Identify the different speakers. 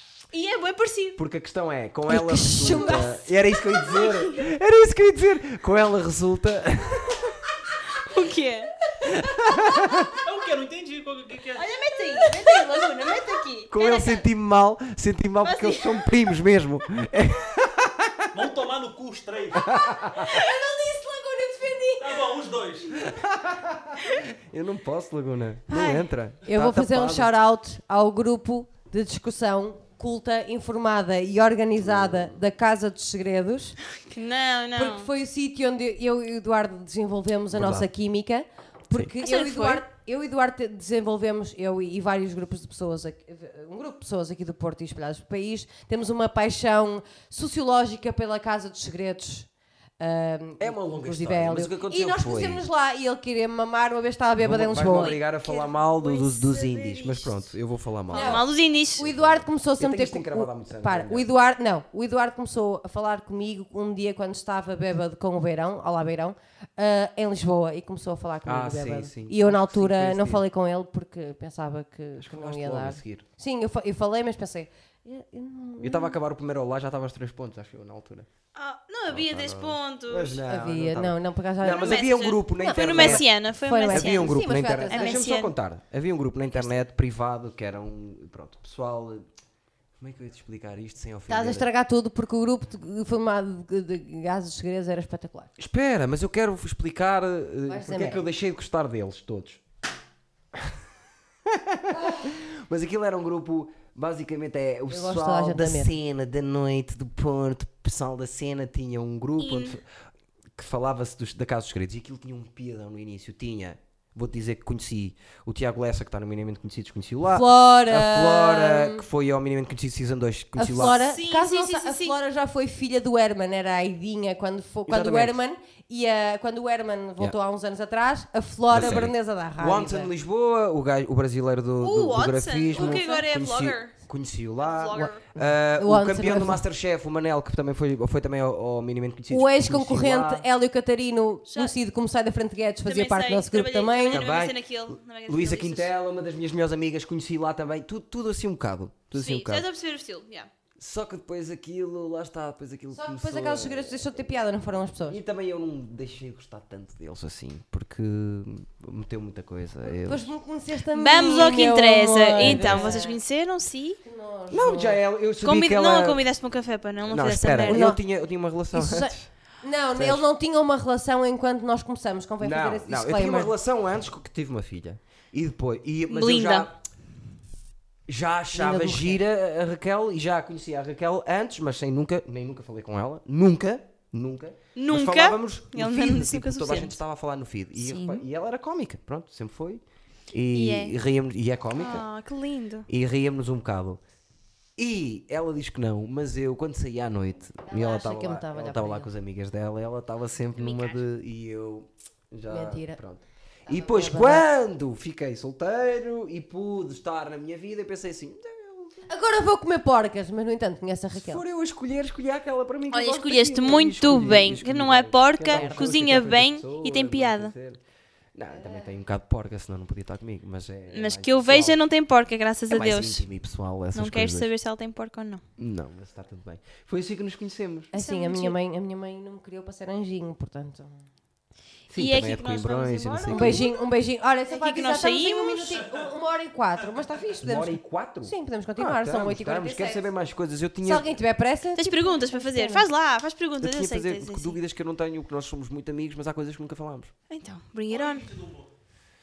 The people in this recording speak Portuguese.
Speaker 1: E é bem parecido.
Speaker 2: Porque a questão é, com ela resulta...
Speaker 3: chumbaço.
Speaker 2: Era isso que eu ia dizer. Era isso que eu ia dizer. Com ela resulta...
Speaker 1: O que é?
Speaker 4: Eu que É eu não entendi qual que que é.
Speaker 1: Olha, mete aí, mete aí, Laguna, mete aqui.
Speaker 2: Com ele senti-me mal. Senti-me mal porque eles são primos mesmo. É,
Speaker 4: Vão tomar no cu os três.
Speaker 1: disse Laguna, eu defendi.
Speaker 4: Tá bom, os dois.
Speaker 2: Eu não posso, Laguna. Não entra.
Speaker 3: Eu
Speaker 2: Tá
Speaker 3: vou fazer um
Speaker 2: tapado.
Speaker 3: shout-out ao grupo de discussão culta, informada e organizada da Casa dos Segredos,
Speaker 1: Não, não.
Speaker 3: porque foi o sítio onde eu e o Eduardo desenvolvemos a
Speaker 2: Verdade.
Speaker 3: nossa química. Porque
Speaker 1: A
Speaker 3: eu
Speaker 1: sério,
Speaker 3: e,
Speaker 1: foi?
Speaker 3: Eduardo, eu e Eduardo te- desenvolvemos, eu e, e vários grupos de pessoas, aqui- um grupo de pessoas aqui do Porto e espalhados pelo país, temos uma paixão sociológica pela Casa dos Segredos. ahm,
Speaker 2: É uma longa
Speaker 3: inclusive
Speaker 2: história,
Speaker 3: Hélio.
Speaker 2: mas o que aconteceu
Speaker 3: E nós
Speaker 2: foi-
Speaker 3: conhecemos lá e ele queria mamar, uma vez estava bêbado em
Speaker 2: Vai-me
Speaker 3: Lisboa.
Speaker 2: obrigar a falar mal do- dos, dos indies, mas pronto, eu vou falar mal.
Speaker 1: Mal dos índices.
Speaker 3: O Eduardo começou-se
Speaker 2: Eu
Speaker 3: a
Speaker 2: tenho
Speaker 3: meter
Speaker 2: isto encravado há muitos
Speaker 3: o,
Speaker 2: anos,
Speaker 3: para,
Speaker 2: é
Speaker 3: o Eduardo, não, o Eduardo começou a falar comigo um dia quando estava bêbado com o Beirão, olá Beirão, ah, em Lisboa e começou a falar comigo
Speaker 2: Ah, sim,
Speaker 3: bêbado.
Speaker 2: sim.
Speaker 3: E eu
Speaker 2: Sim,
Speaker 3: na
Speaker 2: foi
Speaker 3: altura
Speaker 2: esse
Speaker 3: não
Speaker 2: dia.
Speaker 3: falei com ele porque pensava que, que não
Speaker 2: Gosto
Speaker 3: ia
Speaker 2: logo a
Speaker 3: dar.
Speaker 2: seguir.
Speaker 3: Sim, eu, fa- eu falei, mas pensei, eu, eu não
Speaker 2: Eu estava a acabar o primeiro olá, já estava aos 3 pontos, acho eu, na altura.
Speaker 1: Ah, não havia 3 pontos.
Speaker 2: Mas não,
Speaker 3: havia,
Speaker 2: não,
Speaker 3: não,
Speaker 2: estava.
Speaker 3: não, por acaso
Speaker 2: Não,
Speaker 3: não,
Speaker 2: mas
Speaker 1: no
Speaker 2: havia um
Speaker 1: Messenger.
Speaker 2: grupo na
Speaker 3: Não,
Speaker 1: Foi no
Speaker 2: internet.
Speaker 1: Messiana, foi
Speaker 3: Foi
Speaker 1: no
Speaker 3: no
Speaker 2: Havia
Speaker 1: Messiana.
Speaker 2: um
Speaker 3: Sim,
Speaker 2: grupo na
Speaker 3: mas foi há
Speaker 2: internet.
Speaker 3: tantos
Speaker 1: anos.
Speaker 2: Deixa-me só
Speaker 1: MSN.
Speaker 2: contar. Havia um grupo na internet privado que era um. Pronto, pessoal. eh, Como é que eu ia te explicar isto sem ofender?
Speaker 3: Estás a estragar tudo porque o grupo de- filmado de, de gases segredos era espetacular.
Speaker 2: Espera, mas eu quero vos explicar eh, porque é
Speaker 3: merda.
Speaker 2: que eu deixei de gostar deles todos. mas aquilo era um grupo. Basicamente é o
Speaker 3: gosto de toda a
Speaker 2: pessoal
Speaker 3: gente
Speaker 2: da
Speaker 3: da mesma.
Speaker 2: cena, da noite, do Porto. O pessoal da cena tinha um grupo onde- que falava-se dos- da Casa dos Segredos e aquilo tinha um piadão no início. Tinha, vou-te dizer que conheci o Tiago Lessa, que está no Minimamente Conhecidos, conheci lá.
Speaker 3: Flora!
Speaker 2: A Flora, que foi ao Minimamente Conhecido Season 2,
Speaker 3: A
Speaker 2: conheci lá.
Speaker 3: Flora,
Speaker 1: Sim,
Speaker 3: caso
Speaker 1: sim,
Speaker 3: não
Speaker 1: sim,
Speaker 3: sa-
Speaker 1: sim,
Speaker 3: a
Speaker 1: sim.
Speaker 3: Flora já foi filha do Herman, era a Aidinha quando, fo- quando o
Speaker 2: Exatamente.
Speaker 3: Herman ia, quando o Herman voltou há uns anos atrás, a Flora
Speaker 2: Da série.
Speaker 3: Bernesa da
Speaker 2: O Anton de
Speaker 3: Rádio.
Speaker 2: Lisboa, o, gajo- o brasileiro do,
Speaker 1: O
Speaker 2: do, do
Speaker 1: Watson,
Speaker 2: grafismo.
Speaker 1: o que agora é
Speaker 2: conheci-
Speaker 1: blogger.
Speaker 2: Conheci-o lá.
Speaker 1: Vlogger.
Speaker 2: Ah,
Speaker 3: O
Speaker 2: o
Speaker 3: Watson
Speaker 2: campeão
Speaker 3: é
Speaker 2: do
Speaker 3: bom.
Speaker 2: Masterchef, o Manel, que também foi, foi também ao, ao Minimamente Conhecido.
Speaker 3: O ex-concorrente é Hélio Catarino,
Speaker 1: Já-
Speaker 3: conhecido como Sai da Frente Guedes, fazia
Speaker 1: Também
Speaker 3: parte
Speaker 1: sei,
Speaker 3: do nosso grupo
Speaker 1: trabalhei-
Speaker 3: também.
Speaker 1: trabalhei na
Speaker 2: Também.
Speaker 1: Magazine Aquilo, na Magazine
Speaker 2: Luísa
Speaker 1: Aquilo, isso.
Speaker 2: Quintela, uma das minhas melhores amigas, conheci lá também. Tudo, tudo assim um bocado. Tudo assim um
Speaker 1: Sim, já
Speaker 2: bocado.
Speaker 1: estás a perceber o estilo. yeah.
Speaker 2: Só que depois aquilo, lá está, depois aquilo
Speaker 3: Só que
Speaker 2: começou
Speaker 3: depois aquelas
Speaker 2: a-
Speaker 3: segredos deixou de ter piada, não foram as pessoas.
Speaker 2: E também eu não deixei gostar tanto deles assim, porque meteu muita coisa. Eu-
Speaker 3: Depois me conheceste a mim,
Speaker 1: Vamos ao que
Speaker 3: meu
Speaker 1: interessa.
Speaker 3: é um amor.
Speaker 1: Então, vocês conheceram-se?
Speaker 3: Que nojo.
Speaker 2: Não, já ela, eu sabia
Speaker 1: Convi-
Speaker 2: que ela...
Speaker 1: Não a convidaste para um café para não, não,
Speaker 2: Não,
Speaker 1: fizesse
Speaker 2: espera,
Speaker 1: merda.
Speaker 2: eu
Speaker 3: Não.
Speaker 2: tinha, eu tinha uma relação
Speaker 3: Isso já-
Speaker 2: antes.
Speaker 3: Não, ele não tinha uma relação enquanto nós começamos, convém
Speaker 2: Não,
Speaker 3: fazer esse
Speaker 2: não, eu tinha uma
Speaker 3: disclaimer.
Speaker 2: relação antes com que tive uma filha. E depois, e, mas
Speaker 1: Linda.
Speaker 2: eu já, já
Speaker 3: Linda
Speaker 2: achava
Speaker 3: do
Speaker 2: gira a Raquel e já a conhecia a Raquel antes, mas sem nunca, nem nunca falei com ela, nunca, nunca. Mas
Speaker 1: Nunca?
Speaker 2: falávamos
Speaker 1: Ele
Speaker 2: no
Speaker 1: não
Speaker 2: feed,
Speaker 1: disse nunca
Speaker 2: tipo,
Speaker 1: o
Speaker 2: toda a gente
Speaker 1: suficiente.
Speaker 2: estava a falar no feed. E, eu
Speaker 1: Sim.
Speaker 2: repa- e ela era cómica, pronto, sempre foi. E,
Speaker 1: E é.
Speaker 2: e ríamos, e é cómica
Speaker 1: Ah, que lindo.
Speaker 2: e ríamos um bocado. E ela diz que não, mas eu quando saía à noite, e ela
Speaker 3: acha
Speaker 2: estava
Speaker 3: que eu me
Speaker 2: lá,
Speaker 3: estava a
Speaker 2: ela
Speaker 3: olhar
Speaker 2: estava
Speaker 3: para
Speaker 2: lá
Speaker 3: ele.
Speaker 2: com as amigas dela, ela estava sempre numa de. E eu. Já,
Speaker 3: Mentira.
Speaker 2: Pronto. E depois,
Speaker 3: bêbada.
Speaker 2: quando fiquei solteiro e pude estar na minha vida, eu pensei assim:
Speaker 3: Agora vou comer porcas, mas no entanto conhece a
Speaker 2: se
Speaker 3: Raquel.
Speaker 2: for eu a escolher, escolhi aquela para mim. que eu
Speaker 1: Olha,
Speaker 2: gosto
Speaker 1: escolheste
Speaker 2: daquilo. E
Speaker 1: muito
Speaker 2: escolhi,
Speaker 1: bem,
Speaker 2: escolhi
Speaker 1: que não é
Speaker 2: bem. um
Speaker 1: porca,
Speaker 2: Quero dar uma
Speaker 1: cozinha
Speaker 2: chance a
Speaker 1: bem
Speaker 2: outras
Speaker 1: e tem
Speaker 2: pessoas,
Speaker 1: piada.
Speaker 2: não sei. Não, também tem um bocado de porca, senão não podia estar comigo. Mas, é, é
Speaker 1: Mas
Speaker 2: mais
Speaker 1: que eu
Speaker 2: pessoal.
Speaker 1: veja não tem porca, graças
Speaker 2: é
Speaker 1: a
Speaker 2: mais
Speaker 1: Deus.
Speaker 2: íntimo e pessoal. Essas
Speaker 1: Não queres
Speaker 2: coisas.
Speaker 1: saber se ela tem porca ou não.
Speaker 2: Não, mas está tudo bem. Foi assim que nos conhecemos.
Speaker 3: Assim, a
Speaker 1: Sim.
Speaker 3: minha, mãe, a minha mãe não me criou para ser anjinho, portanto.
Speaker 2: Sim,
Speaker 1: E é
Speaker 2: também
Speaker 1: aqui
Speaker 2: é de
Speaker 1: que nós
Speaker 2: Coimbrões
Speaker 1: vamos
Speaker 2: e não sei
Speaker 1: embora?
Speaker 3: Um
Speaker 2: o quê.
Speaker 3: beijinho, um beijinho. Olha, só
Speaker 1: Aqui
Speaker 3: para
Speaker 1: que
Speaker 3: avisar,
Speaker 1: nós
Speaker 3: estamos em um
Speaker 1: saímos.
Speaker 3: minutinho, uma hora e quatro, mas está fixe.
Speaker 2: Uma
Speaker 3: Podemos...
Speaker 2: hora e quatro?
Speaker 3: Sim, podemos
Speaker 2: Ah,
Speaker 3: continuar, são
Speaker 2: estamos,
Speaker 3: oito e quarenta
Speaker 2: estamos.
Speaker 3: e
Speaker 2: Quero saber
Speaker 3: sete.
Speaker 2: mais coisas. Eu
Speaker 3: Se
Speaker 2: tinha,
Speaker 3: alguém tiver pressa...
Speaker 1: Tens
Speaker 3: tipo,
Speaker 1: perguntas para fazer? Faz lá, faz perguntas.
Speaker 2: eu
Speaker 1: Eu,
Speaker 2: tinha
Speaker 1: sei que
Speaker 2: fazer
Speaker 1: tens assim.
Speaker 2: dúvidas que eu não tenho, porque nós somos muito amigos, mas há coisas que nunca falámos.
Speaker 1: Então, bring it on.